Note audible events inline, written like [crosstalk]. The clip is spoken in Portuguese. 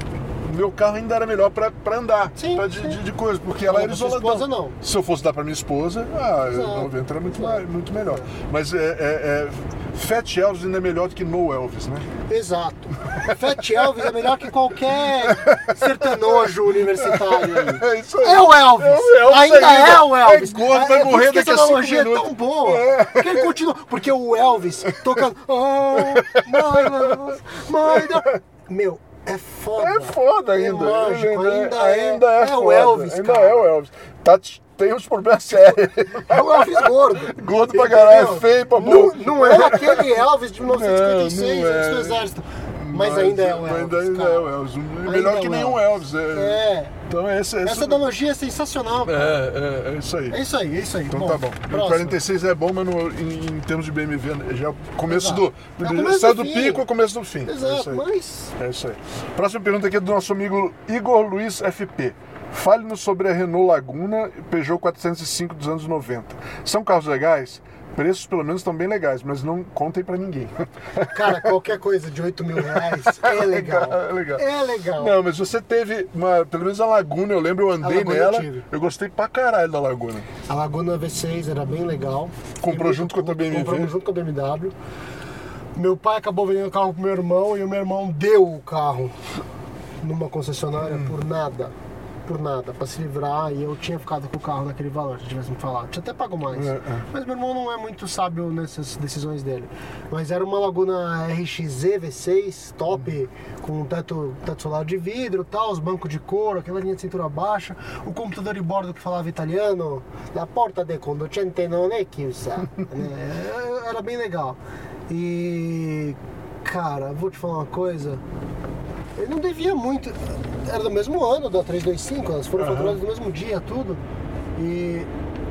O meu carro ainda era melhor pra, pra andar, Sim, pra de, sim. de- de coisa, porque ela Não, era pra sua isoladão. esposa, não. Se eu fosse dar pra minha esposa, ah, Exato. o 90 era muito, Exato. mais- muito melhor. Mas é, é- é- Fat Elvis ainda é melhor do que No Elvis, né? Exato. Fat Elvis é melhor [laughs] que qualquer sertanojo universitário. aí. É isso aí. É o Elvis. É o Elvis ainda, ainda. é o Elvis. É gordo, vai por isso morrer que daqui a essa cinco analogia é tão minutos. boa. Porque ele continua. Porque o Elvis tocando. Oh, my love, my love. Meu, é foda. É foda ainda. É mágico, ainda, ainda, ainda é, é, o foda, Elvis, Ainda cara. é o Elvis. Tá, tem uns problemas sérios. [laughs] É o Elvis gordo. Gordo pra caralho, é feio pra Não, burro. não é aquele Elvis de 1956, Não, não antes é. do exército. Mas, ainda é o Elvis. Ainda, ainda cara. é o Elvis. Ainda Melhor é que o nenhum Elvis. É. É. Então esse, esse- Essa analogia é sensacional, cara. é, é, é isso aí. É isso aí, é isso aí. Então tá bom. próximo. O 46 é bom, mas no- em, em termos de BMW já é o começo Exato. do. É o começo sai do do, fim. pico é o começo do fim. é isso Exato, aí. mas. É isso aí. Próxima pergunta aqui é do nosso amigo Igor Luiz FP. Fale-nos sobre a Renault Laguna e Peugeot 405 dos anos 90. São carros legais? Preços pelo menos estão bem legais, mas não contem pra ninguém. [laughs] Cara, qualquer coisa de 8 mil reais é legal. É legal. É legal. Não, mas você teve, uma, pelo menos a Laguna, eu lembro, eu andei Laguna eu nela, tive. eu, gostei pra caralho da Laguna. A Laguna V6 era bem legal. Comprou Fiquei junto muito com a tua puto, BMW? Compramos junto com a BMW. Meu pai acabou vendendo o carro pro meu irmão e o meu irmão deu o carro numa concessionária Hum. por nada. Por nada, pra se livrar, e eu tinha ficado com o carro naquele valor, se tivesse me falado. Tinha até pago mais. É, é. Mas meu irmão não é muito sábio nessas decisões dele. Mas era uma Laguna RXZ V6, top, com teto, teto solar de vidro, tal, os bancos de couro, aquela linha de cintura baixa, o computador de bordo que falava italiano, la porta de conducente non è chiusa. [laughs] né? Era bem legal. E, cara, vou te falar uma coisa. Ele não devia muito. Era do mesmo ano da 325, elas foram faturadas no mesmo dia, tudo. E.